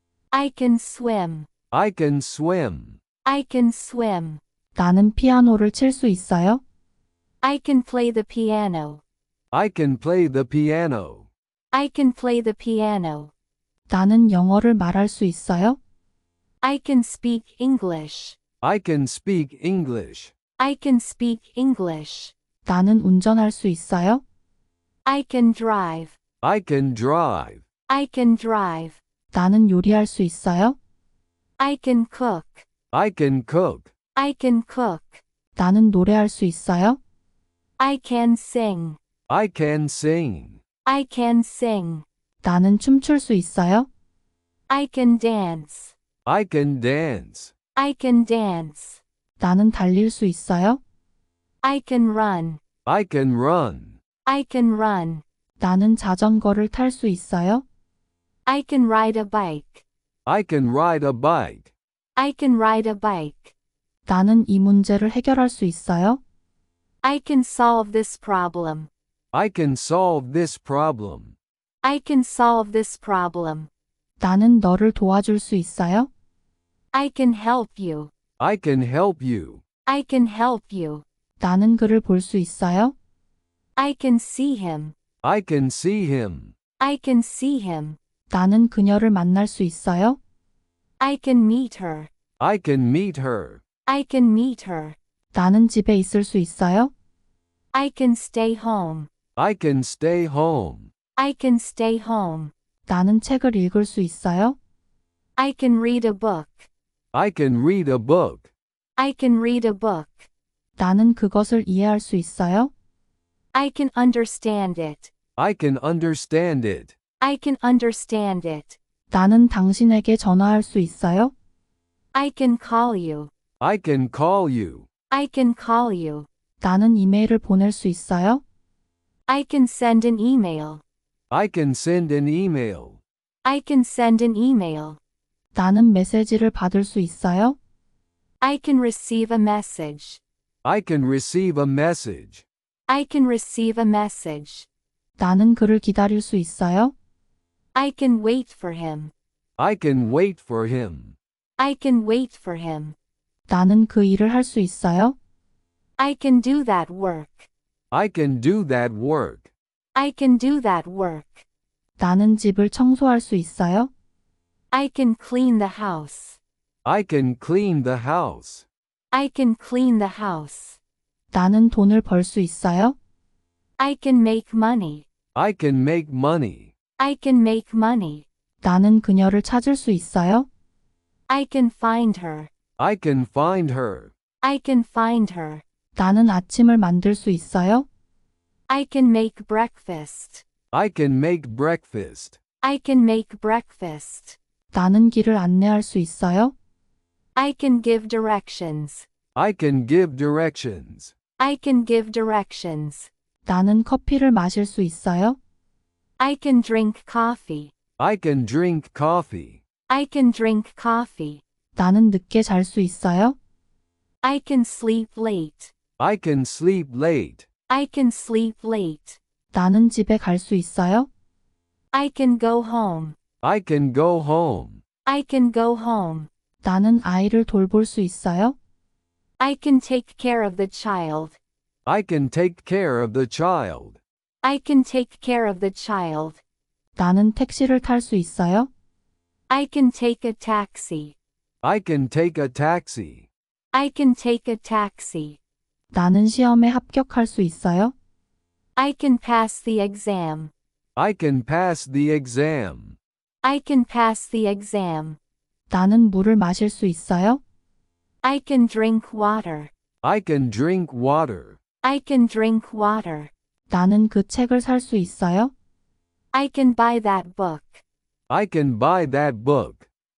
I can swim. I can swim. I can swim. 나는 피아노를 칠 있어요? I can play the piano. I can play the piano. I can play the piano. 나는 영어를 말할 수 있어요? I can speak English. I can speak English. I can speak English. 나는 운전할 수 있어요? I can drive. I can drive. I can drive. 나는 요리할 수 있어요? I can cook. I can cook. I can cook. 나는 노래할 수 있어요? I can sing. I can sing. I can sing. 나는 춤출 수 있어요? I can dance. I can dance. I can dance. 나는 달릴 수 있어요? I can run. I can run. I can run. 나는 자전거를 탈 수 있어요? I can ride a bike. I can ride a bike. I can ride a bike. 나는 이 문제를 해결할 수 있어요? I can solve this problem. I can solve this problem. I can solve this problem. 나는 너를 도와줄 수 있어요? I can help you. I can help you. I can help you. 나는 그를 볼 수 있어요? I can see him. I can see him. I can see him. 나는 그녀를 만날 수 있어요? I can meet her. I can meet her. I can meet her. 나는 집에 있을 수 있어요? I can stay home. I can stay home. I can stay home. 나는 책을 읽을 수 있어요? I can read a book. I can read a book. I can read a book. 나는 그것을 이해할 수 있어요? I can understand it. I can understand it. I can understand it. 나는 당신에게 전화할 수 있어요? I can call you. I can call you. I can call you. 나는 이메일을 보낼 수 있어요? I can send an email. I can send an email. I can send an email. 나는 메시지를 받을 수 있어요? I can receive a message. I can receive a message. I can receive a message. 나는 그를 기다릴 수 있어요? I can wait for him. I can wait for him. I can wait for him. 나는 그 일을 할 수 있어요? I can do that work. I can do that work. I can do that work. 나는 집을 청소할 수 있어요? I can clean the house. I can clean the house. I can clean the house. 나는 돈을 벌 수 있어요? I can make money. I can make money. I can make money. 나는 그녀를 찾을 수 있어요? I can find her. I can find her. I can find her. 나는 아침을 만들 수 있어요? I can make breakfast. I can make breakfast. I can make breakfast. 나는 길을 안내할 수 있어요? I can give directions. I can give directions. I can give directions. 나는 커피를 마실 수 있어요? I can drink coffee. I can drink coffee. I can drink coffee. 나는 늦게 잘 수 있어요? I can sleep late. I can sleep late. I can sleep late. 나는 집에 갈 수 있어요? I can go home. I can go home. I can go home. 나는 아이를 돌볼 수 있어요? I can take care of the child. I can take care of the child. I can take care of the child. 나는 택시를 탈 수 있어요? I can take a taxi. I can take a taxi. I can take a taxi. 나는 시험에 합격할 수 있어요? I can pass the exam. I can pass the exam. I can pass the exam. 나는 물을 마실 수 있어요? I can drink water. I can drink water. I can drink water. 나는 그 책을 살 수 있어요? I can buy that book. I can buy that book.